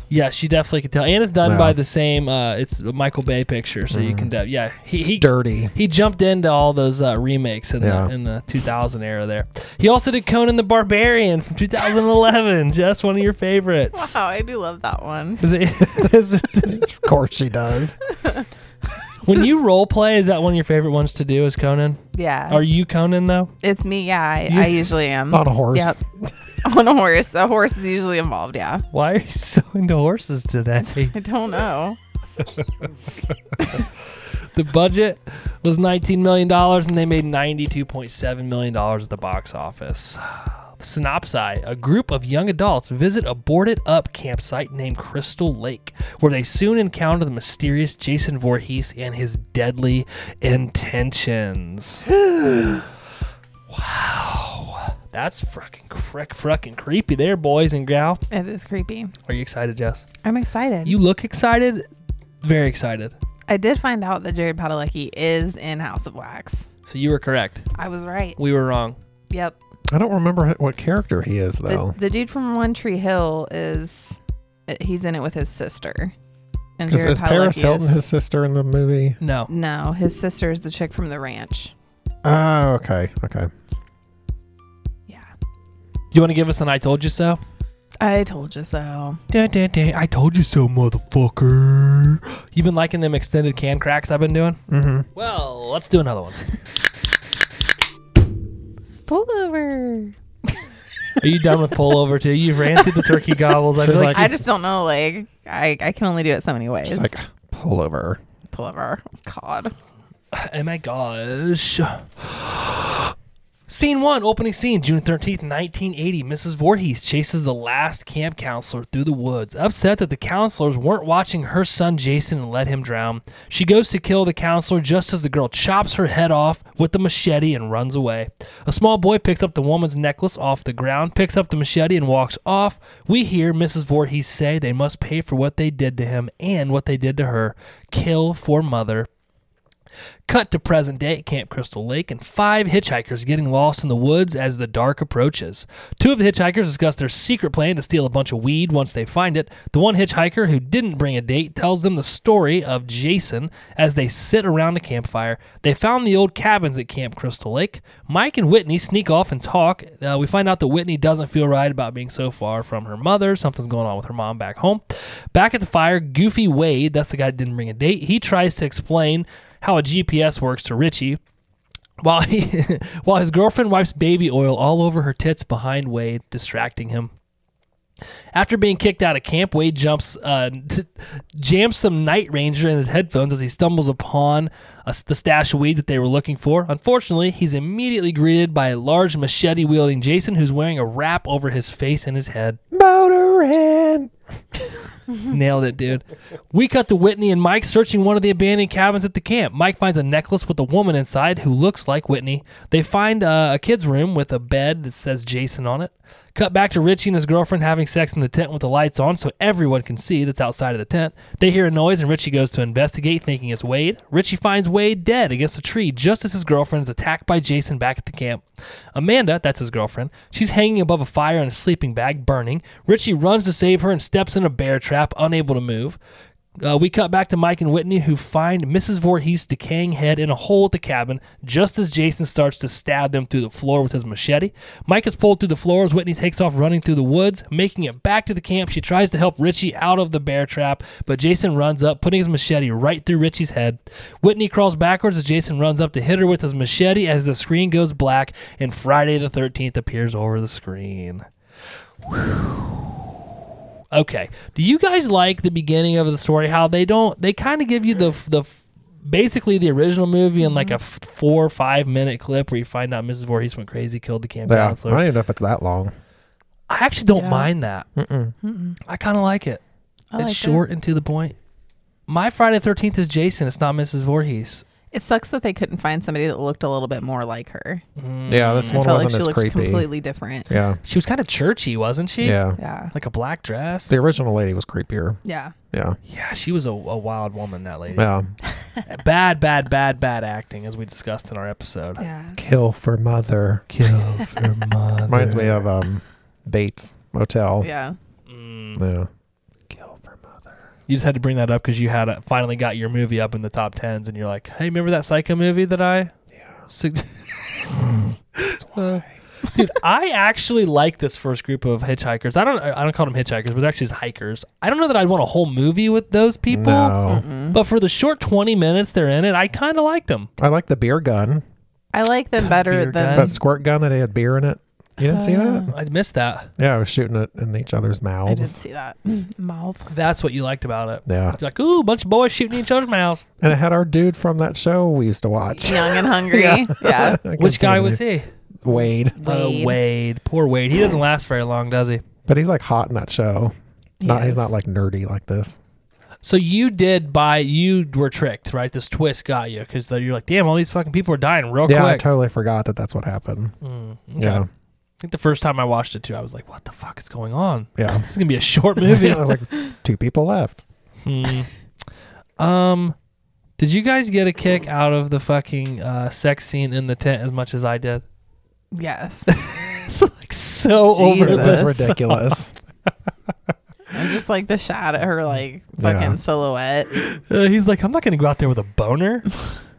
Yeah, she definitely could tell. And it's done Wow. by the same uh it's a Michael Bay picture, so you can de- yeah. He, It's he dirty. He jumped into all those uh, remakes in Yeah. the in the 2000 era. There, he also did Conan the Barbarian from 2011. Just one of your favorites. Wow, I do love that one. Is it, is it, of course she does. when you role play, is that one of your favorite ones to do? Is Conan? Yeah. Are you Conan though? it's me. Yeah, I, You- I usually am. On a horse. Yep. on a horse. A horse is usually involved. Yeah. Why are you so into horses today? I don't know. the budget was 19 million dollars, and they made 92.7 million dollars at the box office. Synopsi, a group of young adults visit a boarded up campsite named Crystal Lake, where they soon encounter the mysterious Jason Voorhees and his deadly intentions. wow. That's fucking crick, fucking creepy there, boys and gal. It is creepy. Are you excited, Jess? I'm excited. You look excited. Very excited. I did find out that Jared Padalecki is in House of Wax. So you were correct. I was right. We were wrong. Yep. I don't remember h- what character he is The, though. the dude from One Tree Hill is eh, he's in it with his sister. And Because Jared is Paris Padalecki Hilton is- his sister in the movie? No. No, his sister is the chick from the ranch. Oh, okay, okay. Yeah. Do you want to give us an I told you so? I told you so. Dun, dun, dun. I told you so, motherfucker. You been liking them extended can cracks I've been doing? Mm-hmm. Well, let's do another one. Pull over. Are you done with pullover too? You ran through the turkey gobbles. I She's feel like, like- I just don't know. Like, I, I can only do it so many ways. She's like pull over. pull over. God. oh my gosh. Scene one, opening scene, June 13th, 1980. Mrs. Voorhees chases the last camp counselor through the woods. Upset that the counselors weren't watching her son Jason and let him drown, she goes to kill the counselor just as the girl chops her head off with the machete and runs away. A small boy picks up the woman's necklace off the ground, picks up the machete, and walks off. We hear Mrs. Voorhees say they must pay for what they did to him and what they did to her. Kill for mother, Cut to present day at Camp Crystal Lake and five hitchhikers getting lost in the woods as the dark approaches. Two of the hitchhikers discuss their secret plan to steal a bunch of weed once they find it. The one hitchhiker who didn't bring a date tells them the story of Jason as they sit around a campfire. They found the old cabins at Camp Crystal Lake. Mike and Whitney sneak off and talk. Uh, we find out that Whitney doesn't feel right about being so far from her mother. Something's going on with her mom back home. Back at the fire, Goofy Wade, that's the guy that didn't bring a date, he tries to explain how a GPS works to Richie. While he, while his girlfriend wipes baby oil all over her tits behind Wade, distracting him. After being kicked out of camp, Wade jumps, uh, t- jams some Night Ranger in his headphones as he stumbles upon a s the stash of weed that they were looking for. Unfortunately, he's immediately greeted by a large machete wielding Jason who's wearing a wrap over his face and his head. Motorin. Nailed it, dude. We cut to Whitney and Mike searching one of the abandoned cabins at the camp. Mike finds a necklace with a woman inside who looks like Whitney. They find uh, a kid's room with a bed that says Jason on it. Cut back to Richie and his girlfriend having sex in the tent with the lights on so everyone can see that's outside of the tent. They hear a noise and Richie goes to investigate, thinking it's Wade. Richie finds Wade dead against a tree just as his girlfriend is attacked by Jason back at the camp. Amanda, that's his girlfriend, she's hanging above a fire in a sleeping bag, burning. Richie runs to save her and steps in a bear trap, unable to move. Uh, we cut back to Mike and Whitney, who find Mrs. Voorhees' decaying head in a hole at the cabin just as Jason starts to stab them through the floor with his machete. Mike is pulled through the floor as Whitney takes off running through the woods, making it back to the camp. She tries to help Richie out of the bear trap, but Jason runs up, putting his machete right through Richie's head. Whitney crawls backwards as Jason runs up to hit her with his machete as the screen goes black and Friday the 13th appears over the screen. Okay. Do you guys like the beginning of the story? How they don't they kind of give you the the basically the original movie in like a Mm-hmm. f- four or five minute clip where you find out Mrs. Voorhees went crazy, killed the camp Yeah, I counselors. don't even know if it's that long. I actually don't Yeah. mind that. Mm-mm. I kind of like it. I it's like it. short and to the point. My Friday Thirteenth is Jason. It's not Mrs. Voorhees. It sucks that they couldn't find somebody that looked a little bit more like her. Yeah, this I one felt like wasn't she as looked creepy. completely different. Yeah, Mm. She was kind of churchy, wasn't she? yeah. Yeah. Like a black dress. The original lady was creepier. Yeah. Yeah, Yeah, she was a, a wild woman. That lady. yeah. bad, bad, bad, bad acting, as we discussed in our episode. Yeah. Kill for mother. Kill for mother. Reminds me of um, Bates Motel. Yeah. Mm. Yeah. You just had to bring that up because you had a, finally got your movie up in the top tens, and you're like, "Hey, remember that Psycho movie that I?" Yeah. dude, I actually like this first group of hitchhikers. I don't, I don't call them hitchhikers, but they're actually just hikers. I don't know that I'd want a whole movie with those people, No. Mm. but for the short twenty minutes they're in it, I kind of liked them. I like the beer gun. I like them better Beer than. gun. That squirt gun that had beer in it. You didn't see that? I missed that. Yeah, I was shooting it in each other's Oh, Uh, I did mouths. see that. Mouths. That's what you liked about it. Yeah. You're like, ooh, bunch of boys shooting each other's mouths. And it had our dude from that show we used to watch. Young and hungry. yeah. I Which couldn't guy think of was the he? name. Wade. Oh, Wade. Poor Wade. He doesn't last very long, does he? But he's like hot in that show. He Not, he's is. not like nerdy like this. So you did buy, you were tricked, right? This twist got you Oh, because you're like, damn, all these fucking people are dying real yeah, I quick. totally forgot that that's what happened. Mm, okay. Yeah. think the first time I watched it too, I was like, "What the fuck is going on? Yeah. This is gonna be a short movie." I was like, two people left. Hmm. Um, did you guys get a kick out of the fucking uh, sex scene in the tent as much as I did? Yes. It's like so Jesus. over It the was ridiculous. And just like the shot at her like fucking Yeah. silhouette. Uh, he's like, I'm not gonna go out there with a boner.